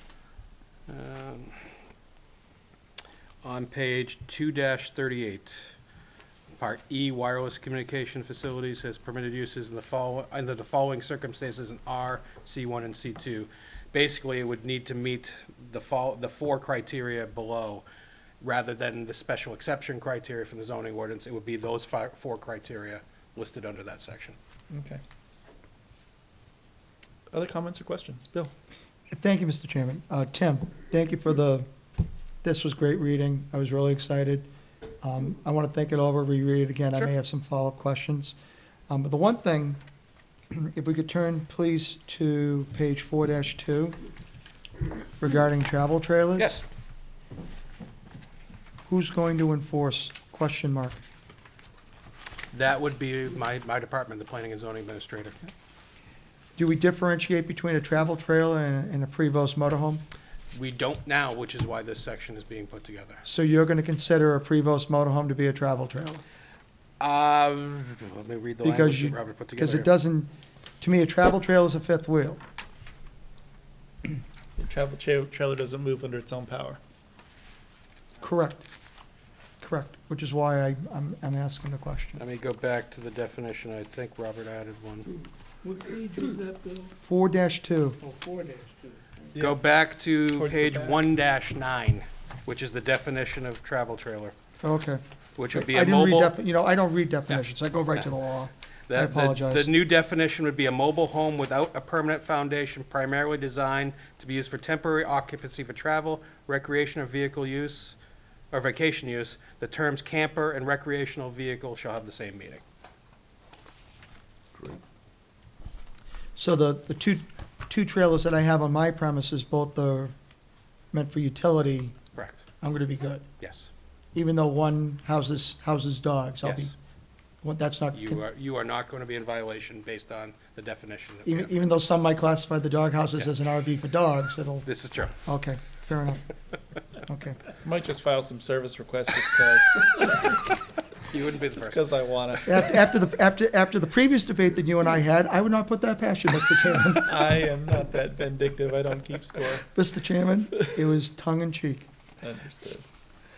Um, On page two thirty-eight, part E, wireless communication facilities has permitted uses in the follow, under the following circumstances in R, C one and C two. Basically, it would need to meet the fol, the four criteria below, rather than the special exception criteria from the zoning ordinance. It would be those fi, four criteria listed under that section. Okay. Other comments or questions? Bill? Thank you, Mr. Chairman. Uh, Tim, thank you for the, this was great reading. I was really excited. Um, I want to think it over, reread it again. I Sure. may have some follow-up questions. Um, But the one thing, if we could turn, please, to page four two regarding travel trailers. Yes, Who's going to enforce? Question mark. that would be my, my department, the planning and zoning administrator. Do we differentiate between a travel trailer and and a Prevost motorhome? We don't now, which is why this section is being put together. So you're going to consider a Prevost motorhome to be a travel trailer? Um, let me read the Because language you, that Robert put because together. it doesn't, to me, a travel trail is a fifth wheel. Your travel cha- trailer doesn't move under its own power. Correct. Correct, which is why I, I'm, I'm asking the question. Let me go back to the definition. I think Robert added one. What page is that, Bill? Four dash two, Oh, four dash two. Go back to Towards the page back. one dash nine, which is the definition of travel trailer, okay. which I would be a didn't read mobile. defi- You know, I don't read definitions, I go right to the law. the- I the- apologize. The new definition would be a mobile home without a permanent foundation primarily designed to be used for temporary occupancy for travel, recreation or vehicle use, or vacation use. The terms camper and recreational vehicle shall have the same meaning. So the, the two, two trailers that I have on my premises, both are meant for utility, Correct. I'm gonna be good. Yes. Even though one houses, houses dogs, I'll be, Yes. well, that's not, You are, you are not going to be in violation based on the definition that we even, have. even though some might classify the dog houses Yeah. as an RV for dogs, it'll, This is true. okay, fair enough. Okay. Might just file some service requests just because, You wouldn't be the first. I want to. After, after the after after the previous debate that you and I had, I would not put that past you, Mr. Chairman. I am not that vindictive. I don't keep score. Mr. Chairman, it was tongue in cheek. Understood.